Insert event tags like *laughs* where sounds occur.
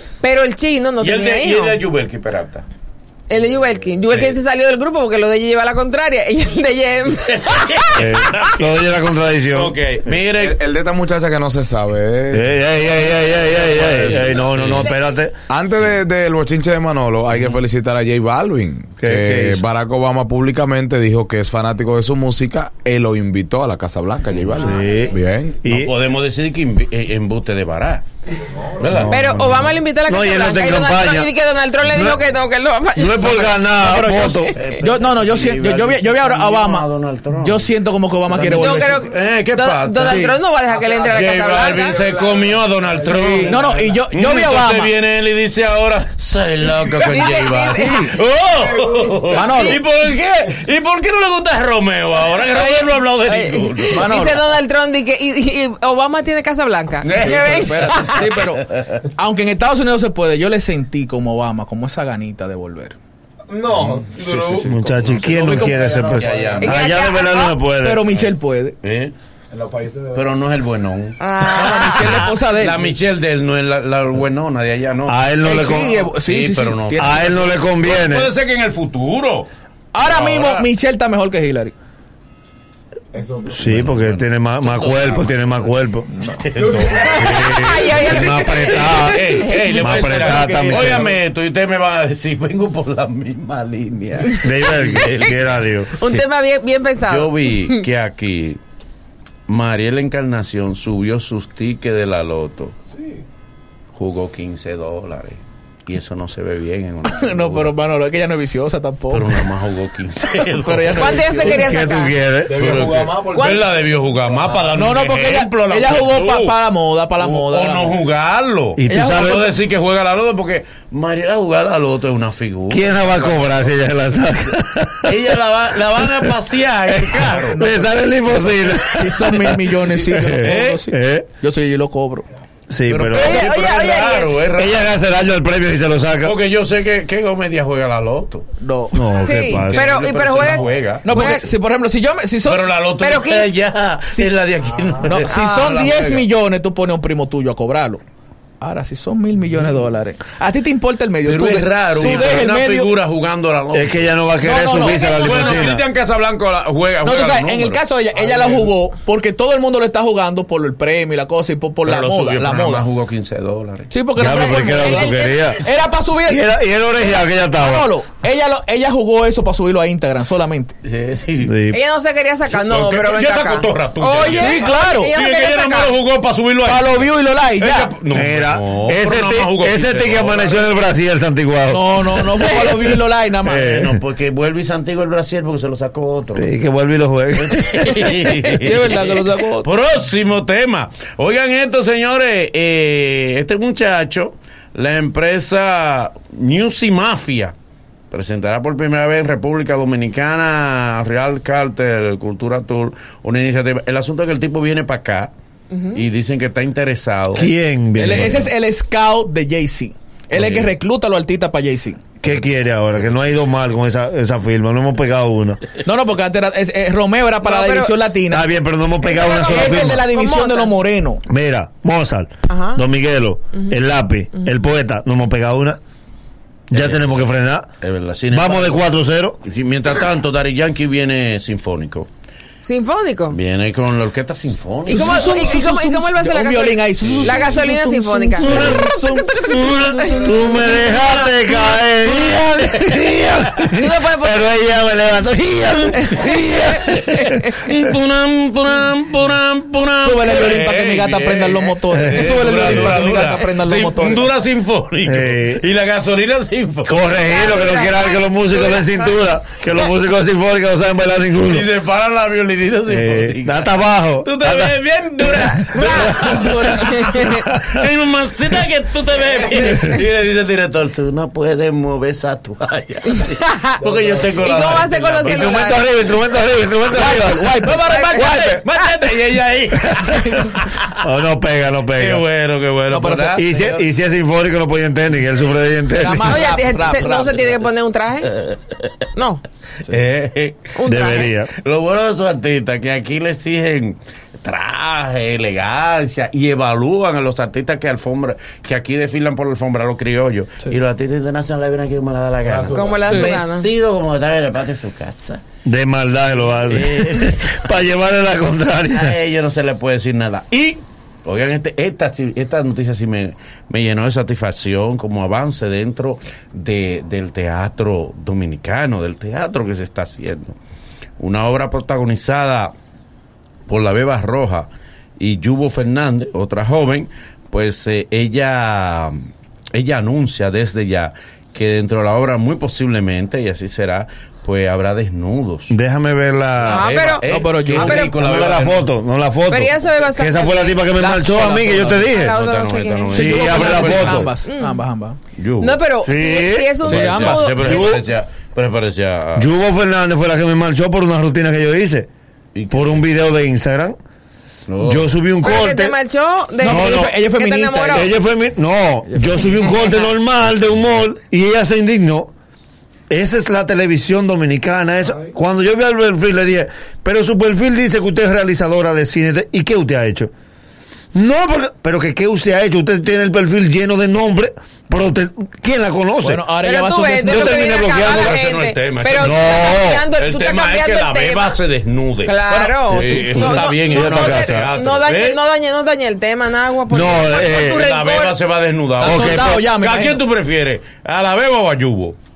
pero el chino no Y el tenía de, y hijos. el de Yubelki Peralta. El de Yubelkin. Yubelkin Sí. se salió del grupo porque lo de ella lleva la contraria. Y el de ella. *laughs* Eh, Lo de ella es la *laughs* contradicción. ok, mire. El, el de esta muchacha que no se sabe. Ey, eh. ey, ey, ey, ey, ey, ey, ey, No, no, no, espérate. Antes de- del bochinche de Manolo, hay que felicitar a J Balvin. ¿Qué- que qué hizo? Barack Obama públicamente dijo que es fanático de su música. Él lo invitó a la Casa Blanca, J Balvin. Sí. Bien. Y- no podemos decir que invi- eh, embuste de Bará. ¿Verdad? *laughs* Pero Obama le invitó a la No, y él no te y Donald acompaña. Trump, y que Donald Trump le dijo que no, que él lo acompaña. No es por ganar voto. Yo, no, no, yo siento, yo, yo, vi- yo vi ahora a Obama. Yo siento como que Obama quiere Yo volver. creo que Eh, ¿qué Don- pasa? Donald Sí. Trump no va a dejar que le entre a la J Casa Blanca. Balvin se comió a Donald Trump. No, no, y yo, yo vi Entonces a Obama. viene él y dice ahora, soy loco con Dice- J Balvin. dice- ¡Oh! *laughs* Manolo. ¿Y por qué? ¿Y por qué no le gusta Romeo ahora? Que Romeo no ha hablado de ninguno. Manolo. Dice Donald Trump di que, y, y Obama tiene Casa Blanca. Sí, pero *laughs* espérate. Sí, pero aunque en Estados Unidos se puede, yo le sentí como Obama, como esa ganita de volver. No, Muchachos, ¿y ¿quién no quiere ser presidente? allá. Allá de verdad no se puede. Pero Michelle puede. ¿Eh? Pero no es el buenón. Ah. No, la Michelle es la esposa de él. Ah, La Michelle de él no es la, la buenona de allá, no. A él no Eh, le sí, con- eh, sí, Sí, sí, sí, pero no. tiene- a él no le conviene. Puede ser que en el futuro. Ahora mismo Michelle está mejor que Hillary. *laughs* Sí, porque tiene más, más cuerpo, tiene más cuerpo. Ay, ay, ay. Más apretada. Ey, ey, *laughs* le voy a más decir apretada algo. también. Óigame esto y usted me va a decir, *laughs* vengo por la misma línea. De Iber, que- que era Dios. Un tema bien, bien pensado. Yo *laughs* vi que aquí Mariela Encarnación subió sus tickets de la loto. Jugó 15 dólares. Y eso no se ve bien en una. *laughs* No, pero Manolo, es que ella no es viciosa tampoco. Pero nada más *laughs* jugó 15. Pero ella no es ¿Cuánto ya viciosa. se quería ¿Qué tú sacar? quieres? Debió Pero jugar que- más porque- Él la debió jugar más para dar No, no, porque ella, ejemplo a la ella jugó juventud. para la moda, para la moda. o la no moda. jugarlo. Y tú Ella sabes- no decir que juega la loto porque Mariela jugar la loto es una figura. ¿Quién la va a cobrar si ella la saca? Ella la, va- la van a pasear *laughs* en el carro. Le sale el linfocina. Si son mil millones, sí, yo *laughs* lo ¿Eh? cobro. sí. ¿Eh? Yo soy y lo cobro. Sí, pero. Oye, Sí, pero oye, es oye, raro, Ariel. es raro. Ella gana el daño al premio y se lo saca. Porque yo sé que, que Gomedia juega la loto. No. No, No, ¿qué Sí, pasa? pero, y, Pero pero se la juega. juega. porque Bueno. si por ejemplo, si yo me, si son Pero la loto Pero que- es ya. es la de aquí. No, No, si Ah, son la 10 juega. millones, tú pones a un primo tuyo a cobrarlo. Ahora, si son mil millones de dólares, a ti te importa el medio. Mm. Pero tú es de- raro. tú sí, dejas pero el una medio. figura jugando la loto. Es que ella no va a No, querer no, no. subirse a la bueno, limusina. Cristian Casablanco la juega. No, tú juega los sabes, en el números. caso de ella, ella la jugó porque todo el mundo lo está jugando por el premio y la cosa y por, por la Pero lo moda. subió, La pero nada moda. más jugó 15 dólares. Sí, porque la- Ya, pero porque era lo que tú era, querías. para subir. Y era, y era original que ella estaba. Manolo, ella, lo- ella jugó eso para subirlo a *laughs* Instagram solamente. Sí, sí. Sí. Ella no se quería sacar, no, Porque pero ven ya esa acá. cotorra tuya. Oye, Sí, claro. Ella Sí, es no que quería ella no sacar. lo jugó para subirlo ahí. Para los views y los likes, ya. No, Mira, no, ese, pero nada ti- más jugó ese 15 tique amaneció en el Brasil, el Santiguado. No, no, no fue para los views y los likes nada *laughs* más. Eh. Bueno, porque vuelve y Santiago el Brasil porque se lo sacó otro. Sí, que vuelve y lo juegue. *laughs* Es verdad que lo sacó otro. Próximo tema. Oigan esto, señores. Eh, este muchacho, la empresa Music Mafia, presentará por primera vez en República Dominicana Real Cartel Cultura Tour, una iniciativa. El asunto es que el tipo viene para acá y dicen que está interesado. ¿Quién Él- viene? ese es el scout de Jay-Z. Él es el que recluta a los artistas para Jay-Z. ¿Qué quiere ahora? Que no ha ido mal con esa, esa firma. No hemos pegado una. No, no, porque antes era, es- es- Romeo era para No, la pero- división latina. eh. Está bien, pero no hemos pegado una Pero Él sola es el firma. de la división Mozart. de los morenos. Mira, Mozart, Ajá. Don Miguelo, el lápiz, el poeta. No hemos pegado una. Ya tenemos que frenar. Es verdad. Sin Vamos de embargo, 4-0. Sí, Mientras tanto, Dari Yankee viene sinfónico. Sinfónico. Viene con la orquesta sinfónica. ¿Y cómo, y- y cómo- y cómo él va a hacer la Un violín gasolina? ahí. La gasolina sinfónica. Tú me dejaste caer. le puedes poner- Pero ella me levantó. Puram, puram, puram, puram. Súbele el violín para que Ey, mi gata bien. prenda los motores. Eh, Súbele el dura, violín dura, para que mi dura. gata prenda los Sí, motores. Dura sinfónica. Eh. Y la gasolina sinfónica. Corregirlo, que no quieran que los músicos den cintura. Que los músicos sinfónicos no saben bailar ninguno. Y se paran la violinita Eh, sinfónica. hasta abajo. Tú te Hasta- ves bien dura. *laughs* *laughs* Ay, mamacita, que tú te ves *laughs* bien. Y le dice el director, tú no puedes mover esa toalla. Porque yo tengo ¿Y la... cómo va a hacer con los Instrumento celulares? arriba, instrumento arriba, instrumento arriba. Vamos, machete, machete. Y ella *laughs* ahí. Oh, no pega, no Qué pega. bueno, qué bueno. No, pero ¿verdad? Y si, y si es sinfónico, no puede entender, que él sufre de entender. Jamás. Oye, Rap, ¿se- rap, se- ¿no rap, se tiene que rap. poner un traje? No, Eh, un traje. Debería. Lo bueno de esos artistas que aquí le exigen traje, elegancia y evalúan a los artistas que alfombra, que aquí desfilan por la alfombra, los criollos. Y los artistas internacionales vienen aquí como le da la gana. Como le da su gana. Vestido como están en el patio de su casa. De maldad que lo hace. *laughs* Para llevarle la A contraria. ellos no se les puede decir nada. Y, oigan, este, esta, sí- esta noticia sí me, me llenó de satisfacción como avance dentro de- del teatro dominicano, del teatro que se está haciendo. Una obra protagonizada por la Beba Roja y Yubo Fernández, otra joven, pues eh, ella, ella anuncia desde ya que dentro de la obra muy posiblemente, y así será, pues habrá desnudos. Déjame ver Ah, la, pero- eh, No, pero qué yo- ah, Déjame pero- rico, ver Beba la desnuda. foto, no la foto. Pero ya se ve Que bastante esa fue la tipa que me Las marchó a colas, mí, que yo te las dije. La otra no Esta sé no, quién esta no. es. Sí, yo creo abre que la ambas, foto. Ambas, Mm. ambas, ambas. Yugo. No, pero Sí. si, si es un Sí, ambas, desnudo- Sí, pero si- se parecía- pero parecía- Yugo Fernández fue la que me marchó por una rutina que yo hice. ¿Y qué? Oh. Por un video de Instagram. No. Yo subí un pero que te corte. marchó de No, no, ella es que te feminista, enamoró. Ella fue mi- No, yo subí un corte normal de humor y ella se indignó. Esa es la televisión dominicana. eso. Cuando yo vi al perfil le dije, pero su perfil dice que usted es realizadora de cine. ¿Y qué usted ha hecho? No, porque- pero que qué usted ha hecho. Usted tiene el perfil lleno de nombres, pero usted- ¿quién la conoce? Bueno, ah. ahora ella Pero va a tú ves, subir. de Yo lo que terminé viene acá bloqueando. la Ese no es el gente. tema, Pero ese tú no estás cambiando El tú estás tema es que cambiando la el tema. beba se desnude. Claro. Sí, tú- eso está bien, eh, No, ella no, está no, casada. te- Teatro, no dañe, ¿eh? no dañe, no dañe el tema, Nagua. por- No, por- por eh, tu La rencor. beba se va desnudada. Está Ok, soldado pues, ya, me ¿A imagino. quién tú prefieres? ¿A la beba o a Yubo?